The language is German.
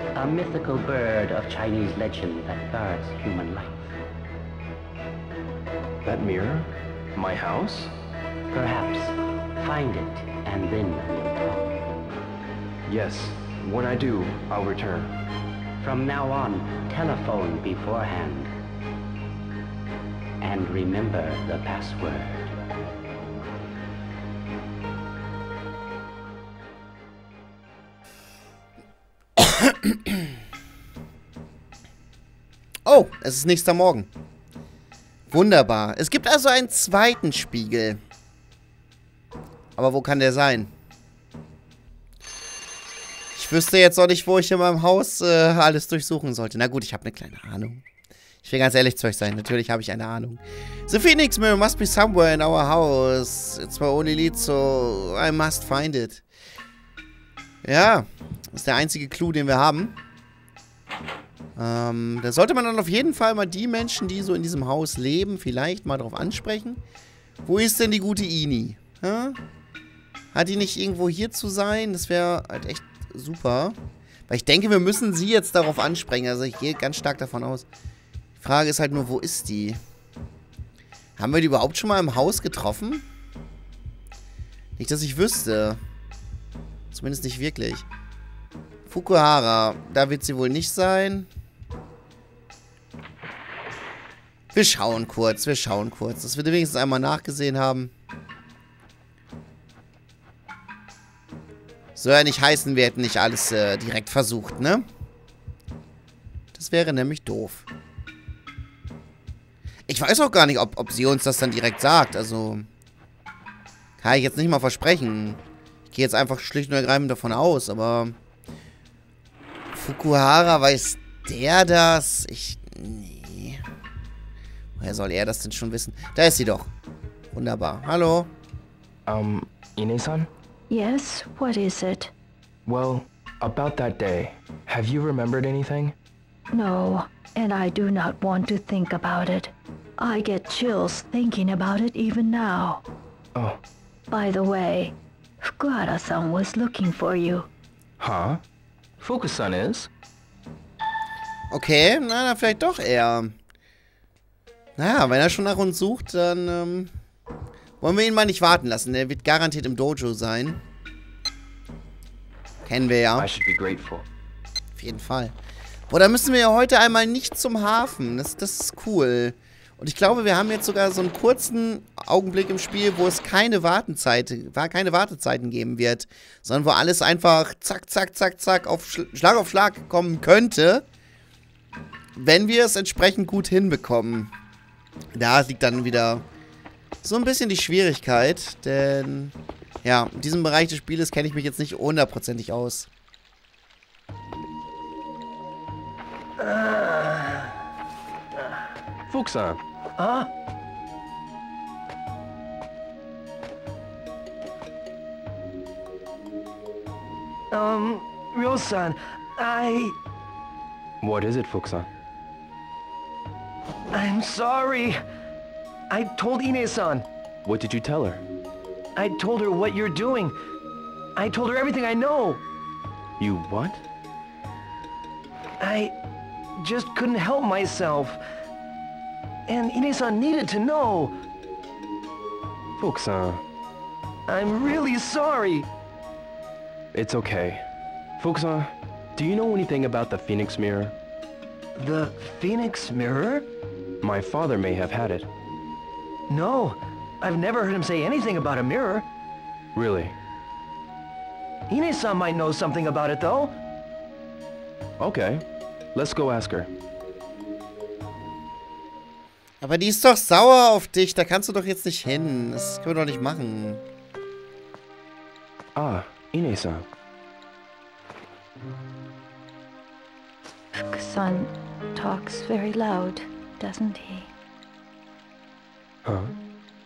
A mythical bird of Chinese legend that guards human life. That mirror? My house? Perhaps find it and then we'll talk. Yes. When I do, I'll return. From now on, telephone beforehand. And remember the password. Es ist nächster Morgen. Wunderbar. Es gibt also einen zweiten Spiegel. Aber wo kann der sein? Ich wüsste jetzt auch nicht, wo ich in meinem Haus äh, alles durchsuchen sollte. Na gut, ich habe eine kleine Ahnung. Ich will ganz ehrlich zu euch sein. Natürlich habe ich eine Ahnung. The Phoenix Mirror must be somewhere in our house. It's my only lead, so I must find it. Ja, ist der einzige Clou, den wir haben. Ähm, da sollte man dann auf jeden Fall mal die Menschen, die so in diesem Haus leben, vielleicht mal drauf ansprechen. Wo ist denn die gute Ini? Ja? Hat die nicht irgendwo hier zu sein? Das wäre halt echt super. Weil ich denke, wir müssen sie jetzt darauf ansprechen. Also ich gehe ganz stark davon aus. Die Frage ist halt nur, wo ist die? Haben wir die überhaupt schon mal im Haus getroffen? Nicht, dass ich wüsste. Zumindest nicht wirklich. Fukuhara. Da wird sie wohl nicht sein. Wir schauen kurz, wir schauen kurz. Dass wir wenigstens einmal nachgesehen haben. Soll ja nicht heißen, wir hätten nicht alles äh, direkt versucht, ne? Das wäre nämlich doof. Ich weiß auch gar nicht, ob, ob sie uns das dann direkt sagt. Also, kann ich jetzt nicht mal versprechen. Ich gehe jetzt einfach schlicht und ergreifend davon aus, aber... Fukuhara, weiß der das? Ich... Nee. Woher soll er das denn schon wissen? Da ist sie doch. Wunderbar. Hallo. Um, Ine-san? Yes, what is it? Well, about that day, have you remembered anything? No, and I do not want to think about it. I get chills thinking about it even now. Oh, By the way, Fukuhara-san was looking for you. huh? Fukusan is? Okay, na, dann vielleicht doch eher. Naja, wenn er schon nach uns sucht, dann ähm, wollen wir ihn mal nicht warten lassen. Der wird garantiert im Dojo sein. Kennen wir ja. Auf jeden Fall. Boah, da müssen wir ja heute einmal nicht zum Hafen. Das, das ist cool. Und ich glaube, wir haben jetzt sogar so einen kurzen Augenblick im Spiel, wo es keine Wartezeit, keine Wartezeiten geben wird, sondern wo alles einfach zack, zack, zack, zack, auf Sch Schlag auf Schlag kommen könnte, wenn wir es entsprechend gut hinbekommen. Da liegt dann wieder so ein bisschen die Schwierigkeit, denn ja, in diesem Bereich des Spieles kenne ich mich jetzt nicht hundertprozentig aus. Fukusan, Um, Ryo-san, I... what is it, Fukusan? I'm sorry. I told Ine-san. What did you tell her? I told her what you're doing. I told her everything I know. You what? I just couldn't help myself. And Ine-san needed to know. Fukusan, I'm really sorry. it's okay. Fukusan, do you know anything about the Phoenix Mirror? The Phoenix Mirror? My father may have had it. No, I've never heard him say anything about a mirror. Really? Ine-san might know something about it, though. Okay. Let's go ask her. Aber die ist doch sauer auf dich. Da kannst du doch jetzt nicht hin. Das können wir doch nicht machen. Ah, Ine-san. Fukusan talks very loud, doesn't he? Huh?